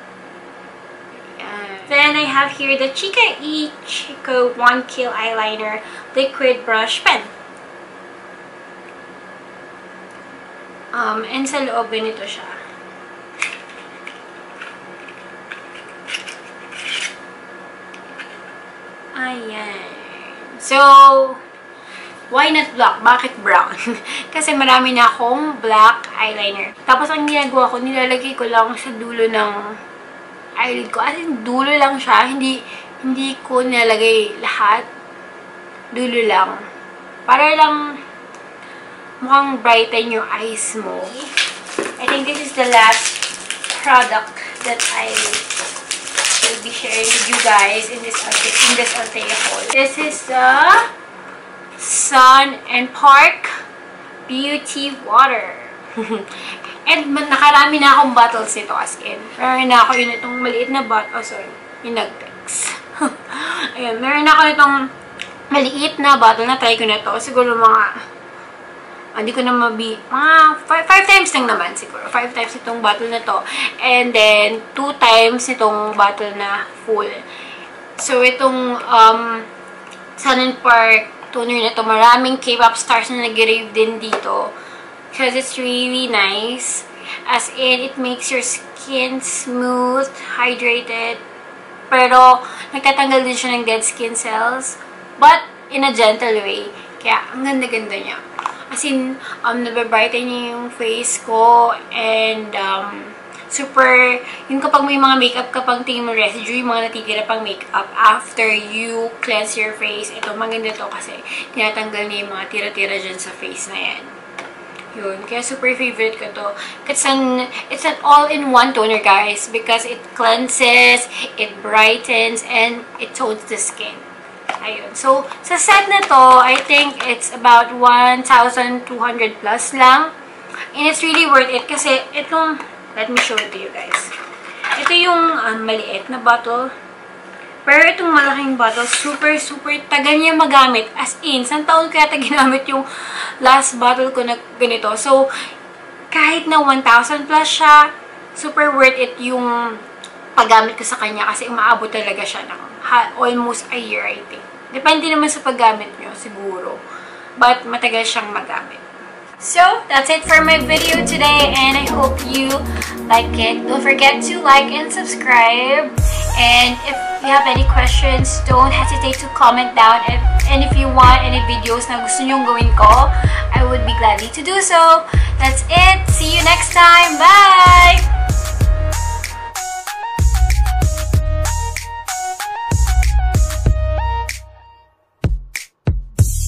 Ayan. Then, I have here the Chica E Chico 1 Kill Eyeliner Liquid Brush Pen. Um, and sa loob, ganito siya. Ayan. So, why not black? Bakit brown? Kasi marami na akong black eyeliner. Tapos, ang ginagawa ko, nilalagay ko lang sa dulo ng eyelid ko. As in, dulo lang siya. Hindi, hindi ko nilalagay lahat. Dulo lang. Para lang mukhang brighten yung eyes mo. I think this is the last product that I will be sharing with you guys in this in this Altea haul. This is the Sun and Park Beauty Water. and nakarami na akong bottles nito as in. Meron na ako yun itong maliit na bottle. Oh, sorry. Yung nag-text. Ayan, meron na ako itong maliit na bottle na try ko na to. Siguro mga hindi ko na mabi, mga 5 times lang naman siguro. 5 times itong bottle na to. And then, 2 times itong bottle na full. So, itong um, Sun and Park toner na to, maraming K-pop stars na nag-rave din dito. Because it's really nice. As in, it makes your skin smooth, hydrated. Pero, nagtatanggal din siya ng dead skin cells. But, in a gentle way. Kaya, ang ganda-ganda niya. As in, um, nababrighten niya yung face ko. And, um, super, yung kapag may mga makeup ka pang tingin mo residue, yung mga natitira pang makeup after you cleanse your face. Ito, maganda to kasi tinatanggal niya yung mga tira-tira dyan sa face na yan. Yun. Kaya super favorite ko to. It's an, it's an all-in-one toner, guys. Because it cleanses, it brightens, and it tones the skin. Ayun. So, sa set na to, I think it's about 1,200 plus lang. And it's really worth it kasi itong, let me show it to you guys. Ito yung um, maliit na bottle. Pero itong malaking bottle, super, super tagal niya magamit. As in, isang taon kaya ito ginamit yung last bottle ko na ganito. So, kahit na 1,000 plus siya, super worth it yung paggamit ko sa kanya kasi umaabot talaga siya ng almost a year, I think. Depende naman sa paggamit nyo, siguro. But, matagal siyang magamit. So, that's it for my video today and I hope you like it. Don't forget to like and subscribe. And if you have any questions, don't hesitate to comment down. And if you want any videos na gusto nyong gawin ko, I would be gladly to do so. That's it. See you next time. Bye!